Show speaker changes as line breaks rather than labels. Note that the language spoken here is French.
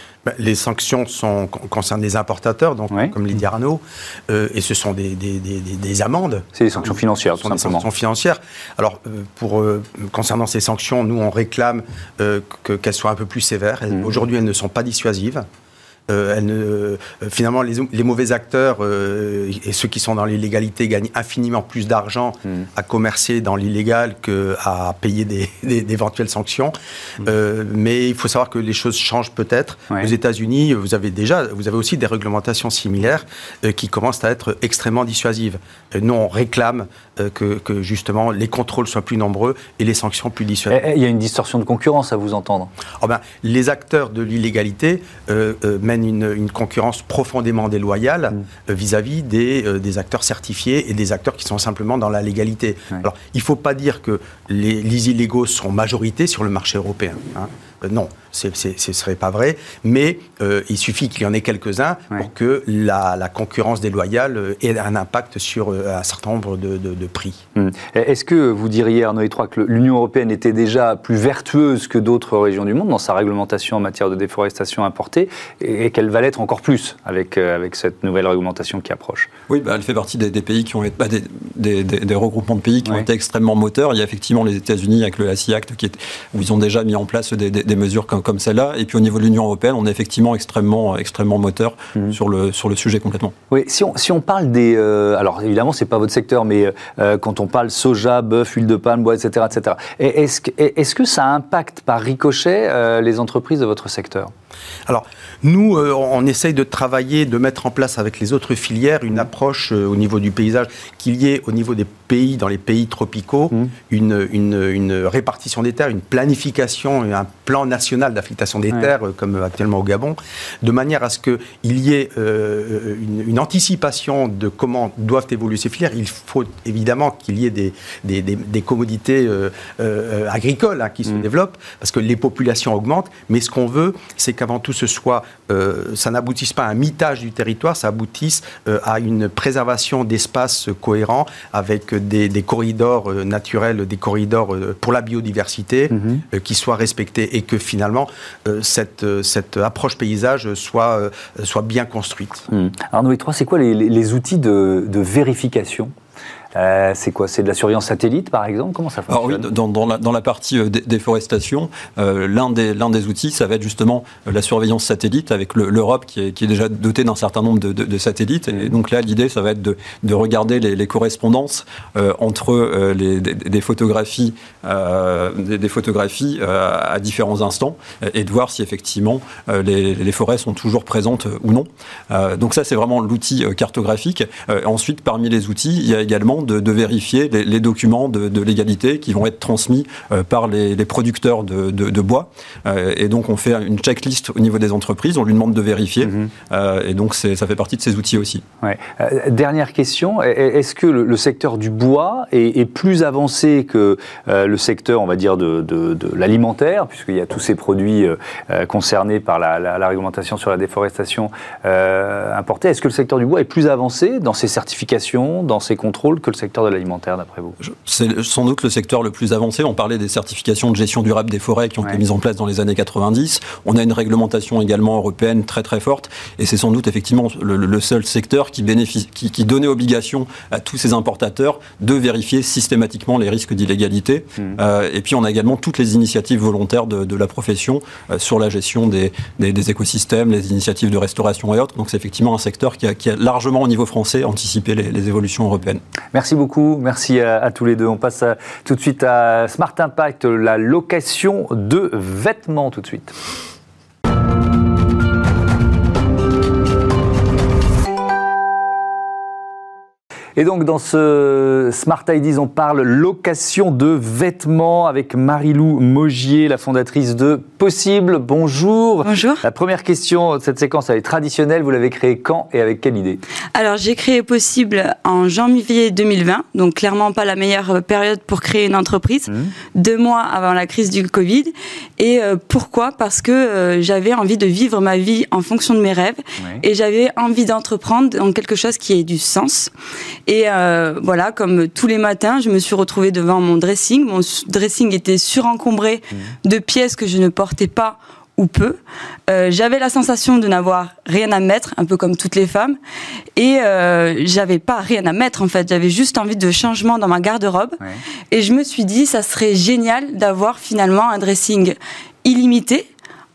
Ben, les sanctions sont, concernent les importateurs, donc, comme l'a dit Arnaud, et ce sont des, des, des, amendes.
C'est des sanctions financières,
tout simplement. Des sanctions financières. Alors, pour, concernant ces sanctions, nous, on réclame qu'elles soient un peu plus sévères. Mmh. Aujourd'hui, elles ne sont pas dissuasives. Elle ne, finalement, les, les, mauvais acteurs et ceux qui sont dans l'illégalité gagnent infiniment plus d'argent mm. à commercer dans l'illégal qu'à payer d'éventuelles sanctions. Mm. mais il faut savoir que les choses changent peut-être. Aux États-Unis, vous avez déjà, vous avez aussi des réglementations similaires qui commencent à être extrêmement dissuasives. nous, on réclame que, que, justement les contrôles soient plus nombreux et les sanctions plus dissuasives.
Eh, eh, il y a une distorsion de concurrence à vous entendre.
Oh ben, les acteurs de l'illégalité euh, euh, une, concurrence profondément déloyale mm. euh, vis-à-vis des, des, acteurs certifiés et des acteurs qui sont simplement dans la légalité. Alors, il ne faut pas dire que les, les, illégaux sont majorité sur le marché européen. Hein. Non, ce ne serait pas vrai, mais il suffit qu'il y en ait quelques-uns pour que la, la, concurrence déloyale ait un impact sur un certain nombre de, de, prix.
Mm. Est-ce que vous diriez, Arnaud Etroy, que l'Union européenne était déjà plus vertueuse que d'autres régions du monde dans sa réglementation en matière de déforestation importée et qu'elle va l'être encore plus avec, euh, avec cette nouvelle réglementation qui approche?
Oui, bah, elle fait partie des, pays qui ont été, bah, des, des, regroupements de pays qui ont été extrêmement moteurs. Il y a effectivement les États-Unis avec le ACI Act qui est, où ils ont déjà mis en place des, mesures comme, comme celle-là. Et puis au niveau de l'Union européenne, on est effectivement extrêmement, extrêmement moteur mmh. sur, le, sur le sujet complètement.
Oui, si on, si on parle des. Euh, alors évidemment, c'est pas votre secteur, mais euh, quand on parle soja, bœuf, huile de palme, bois, etc., etc. Est-ce que, est-ce que ça impacte par ricochet euh, les entreprises de votre secteur?
Alors, nous, euh, on essaye de travailler, de mettre en place avec les autres filières une approche euh, au niveau du paysage, qu'il y ait au niveau des pays, dans les pays tropicaux, mmh. une, une, répartition des terres, une planification, un plan national d'affectation des terres, comme actuellement au Gabon, de manière à ce qu'il y ait une, anticipation de comment doivent évoluer ces filières. Il faut évidemment qu'il y ait des, des, des, commodités agricoles hein, qui se mmh. développent, parce que les populations augmentent, mais ce qu'on veut, c'est qu'avant tout, ce soit, euh, ça n'aboutisse pas à un mitage du territoire, ça aboutisse euh, à une préservation d'espaces cohérents avec des, corridors euh, naturels, des corridors pour la biodiversité mhm. qui soient respectés et que finalement cette, cette approche paysage soit, soit bien construite.
Mhm. Arnaud et c'est quoi les, outils de, de vérification euh, c'est quoi? C'est de la surveillance satellite, par exemple? Comment ça fonctionne
oui, dans, la, dans, la, partie euh, déforestation, euh, l'un des, des, outils, ça va être justement la surveillance satellite avec l'Europe qui, qui, est, déjà dotée d'un certain nombre de, de, satellites. Et donc là, l'idée, ça va être de, regarder les, correspondances entre les, des, photographies, des, photographies à différents instants et de voir si effectivement les, les, forêts sont toujours présentes ou non. donc ça, c'est vraiment l'outil cartographique. ensuite, parmi les outils, il y a également de, vérifier les, documents de, légalité qui vont être transmis euh, par les, producteurs de, bois. Euh, et donc, on fait une checklist au niveau des entreprises, on lui demande de vérifier. Mhm. Euh, et donc, ça fait partie de ces outils aussi.
dernière question, est-ce que le, secteur du bois est, plus avancé que le secteur, on va dire, de, l'alimentaire, puisqu'il y a tous ces produits concernés par la, réglementation sur la déforestation importée? Est-ce que le secteur du bois est plus avancé dans ses certifications, dans ses contrôles que le secteur de l'alimentaire, d'après vous
C'est sans doute le secteur le plus avancé. On parlait des certifications de gestion durable des forêts qui ont été mises en place dans les années 90. On a une réglementation également européenne très très forte. Et c'est sans doute effectivement le, seul secteur qui, bénéficie, qui, donnait obligation à tous ces importateurs de vérifier systématiquement les risques d'illégalité. Mmh. Euh, et puis on a également toutes les initiatives volontaires de, la profession euh, sur la gestion des, des, écosystèmes, les initiatives de restauration et autres. Donc c'est effectivement un secteur qui a, qui a, largement au niveau français anticipé les, les évolutions européennes.
Merci beaucoup, merci à, tous les deux. On passe tout de suite à Smart Impact, la location de vêtements tout de suite. Et donc dans ce Smart Ideas, on parle location de vêtements avec Marilou Mogier, la fondatrice de Possible. Bonjour.
Bonjour.
La première question de cette séquence, elle est traditionnelle. Vous l'avez créée quand et avec quelle idée?
Alors j'ai créé Possible en janvier 2020, donc clairement pas la meilleure période pour créer une entreprise, mmh. deux mois avant la crise du Covid. Et euh, pourquoi? Parce que euh, j'avais envie de vivre ma vie en fonction de mes rêves et j'avais envie d'entreprendre dans quelque chose qui ait du sens. Et euh, voilà, comme tous les matins, je me suis retrouvée devant mon dressing. Mon dressing était surencombré mmh. de pièces que je ne portais pas ou peu. Euh, j'avais la sensation de n'avoir rien à mettre, un peu comme toutes les femmes, et euh, j'avais pas rien à mettre en fait. J'avais juste envie de changement dans ma garde-robe, et je me suis dit ça serait génial d'avoir finalement un dressing illimité,